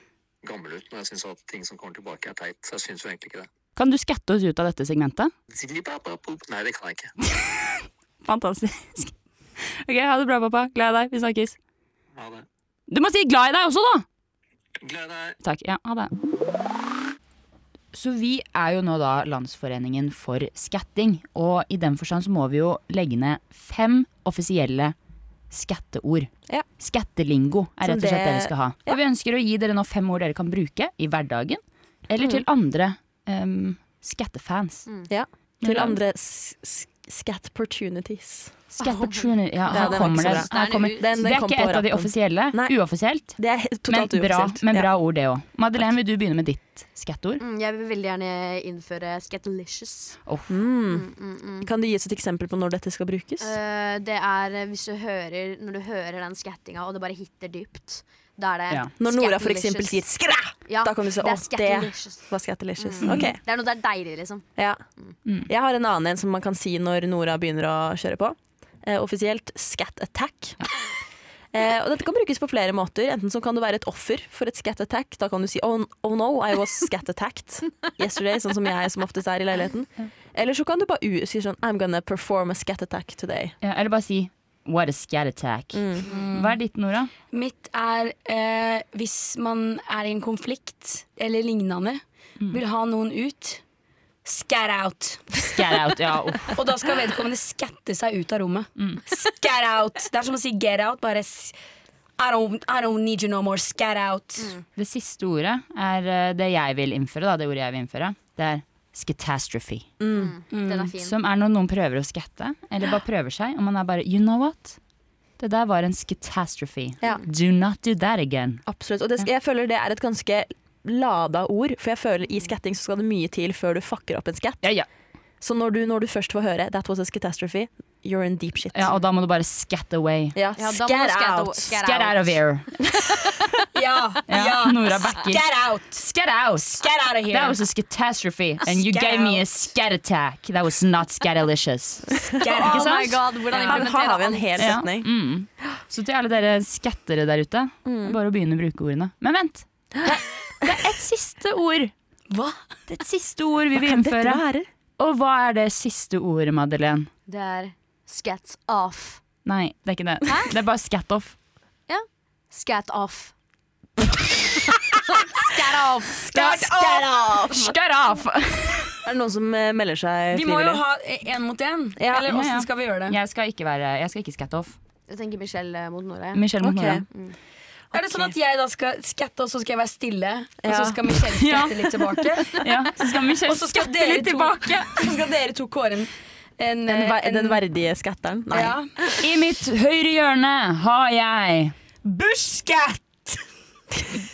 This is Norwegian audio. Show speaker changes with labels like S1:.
S1: gammel ut når jeg syns at ting som kommer tilbake, er teit. Så jeg syns jo egentlig ikke det.
S2: Kan du skatte oss ut av dette segmentet?
S1: Nei, det kan jeg ikke.
S2: Fantastisk. Ok, ha det bra, pappa. Glad i deg. Vi snakkes.
S1: Ha det.
S2: Du må si glad i deg også, da!
S1: Gled deg.
S2: Takk. Ja, ha det. Så vi er jo nå da Landsforeningen for skatting, og i den forstand så må vi jo legge ned fem offisielle skatteord. Skattelingo er
S3: Som
S2: rett og slett det
S3: det-
S2: vi skal ha. Og vi ønsker å gi dere nå fem ord dere kan bruke i hverdagen, eller til andre em, skattefans.
S4: Mm. Ja.
S2: Men
S4: Til
S2: da-
S4: andre s- s- scatportunities.
S2: Skatteportunities, ja,
S4: Den
S2: her
S4: var ikke
S2: kommer
S4: så
S2: det.
S4: bra.
S2: Her kommer-
S4: Den- den
S2: det er
S4: kom
S2: ikke
S4: på
S2: et av de
S4: rappen.
S2: offisielle. Uoffisielt.
S4: Det er totalt
S2: men bra,
S4: uoffisielt.
S2: men
S4: Ja.
S2: bra ord, det òg. Madeleine, vil du begynne med ditt skatteord?
S5: Mm, jeg vil veldig gjerne innføre Skatlicious.
S4: Mm. Kan du gi oss et eksempel på når dette skal brukes?
S5: Eh, det er eh, hvis du hører, når du hører den skattinga, og det bare hitter dypt. Da er det
S4: Ja. Når Nora for
S5: Skatlicious.
S4: eksempel sier skræ,
S5: Ja,
S4: da kan du si
S5: det er
S4: å, det
S5: Skatlicious.
S4: var skattelicious.
S5: Mm.
S4: Ok.
S5: Det er noe der deilig, liksom.
S4: Ja.
S2: Mm.
S4: Jeg har en annen en som man kan si når Nora begynner å kjøre på. Eh, offisielt scat attack. Eh, og dette kan brukes på flere måter. Enten så kan du være et offer for et scat attack. Da kan du si oh, oh no, I was scat attacked yesterday, sånn som jeg som oftest er i leiligheten. Eller så kan du bare u si sånn I'm gonna perform a scat attack today.
S2: Ja, eller bare si What a scat attack. Hva er ditt, Nora?
S6: Mitt er eh, hvis man er i en konflikt eller lignende, vil ha noen ut. Scat out.
S2: Scat out, ja. uff.
S6: Og da skal vedkommende skatte seg ut av rommet. Scat out. Det er som å si get out. Bare s- I don't, I don't need you no more. Scat out.
S2: Det siste ordet er eh, det jeg vil innføre, da, det ordet jeg vil innføre. Det er scatastrophe.
S4: Mm.
S5: Den er fin.
S2: Som er når noen prøver å skatte, eller bare prøver seg, og man er bare You know what? Det der var en scatastrophe.
S4: Ja.
S2: Do not do that again.
S4: Absolutt. Og det, jeg føler det er et ganske lada ord, for jeg føler i skatting så skal det mye til før du fucker opp en skatt. Så når du, når du først får høre 'that was a catastrophe', you're in deep shit.
S2: Ja, og da må du bare scat away.
S4: Ja,
S2: da må du
S4: scat
S2: scat
S4: out.
S2: Scat, out of here.
S6: Ja,
S2: Ja, Nora backer.
S6: Scat out.
S2: Scat out.
S6: Scat out of here.
S2: That was a catastrophe, and you
S6: Scat
S2: gave me a scat attack. That was not scatalicious.
S5: Oh my god, hvordan
S4: Her har vi en
S5: implementere
S4: hel
S2: Ja.
S4: setning.
S2: Mm. Så til alle dere skattere der ute, bare å begynne å bruke ordene. Men vent! Det er et siste ord.
S6: Hva?
S2: Det er et siste ord vi
S4: Hva
S2: vil
S4: kan dette
S2: innføre.
S4: være?
S2: Og hva er det siste ordet, Madeleine?
S5: alt? Det er scats off.
S2: Nei, det er ikke det. Det er bare scat off.
S5: Ja. Scat off. scat off.
S2: Scat off! Scat off!
S4: Er det noen som eh, melder seg
S6: Vi må jo
S4: frivillig?
S6: ha én mot én. Eller
S2: Ja, ja.
S6: åssen skal vi gjøre det?
S2: Jeg skal ikke, være, jeg skal ikke scat off.
S5: Jeg tenker Michelle eh, mot Nora. jeg.
S2: Michelle mot
S6: Ok.
S2: Nora.
S6: Er det sånn at jeg da skal skatte, og så skal jeg være stille? Og
S2: Ja.
S6: så skal Michelle skatte
S2: Ja.
S6: litt tilbake?
S2: Ja, så skal Michelle
S6: Og så skal
S2: skatte
S6: dere
S2: litt
S6: to-
S2: tilbake.
S6: Så skal dere to kåre en, en,
S4: Den, ver-
S6: eh, en-
S4: den verdige skatteren? Nei.
S6: Ja.
S2: I mitt høyre hjørne har jeg
S6: Bushcat!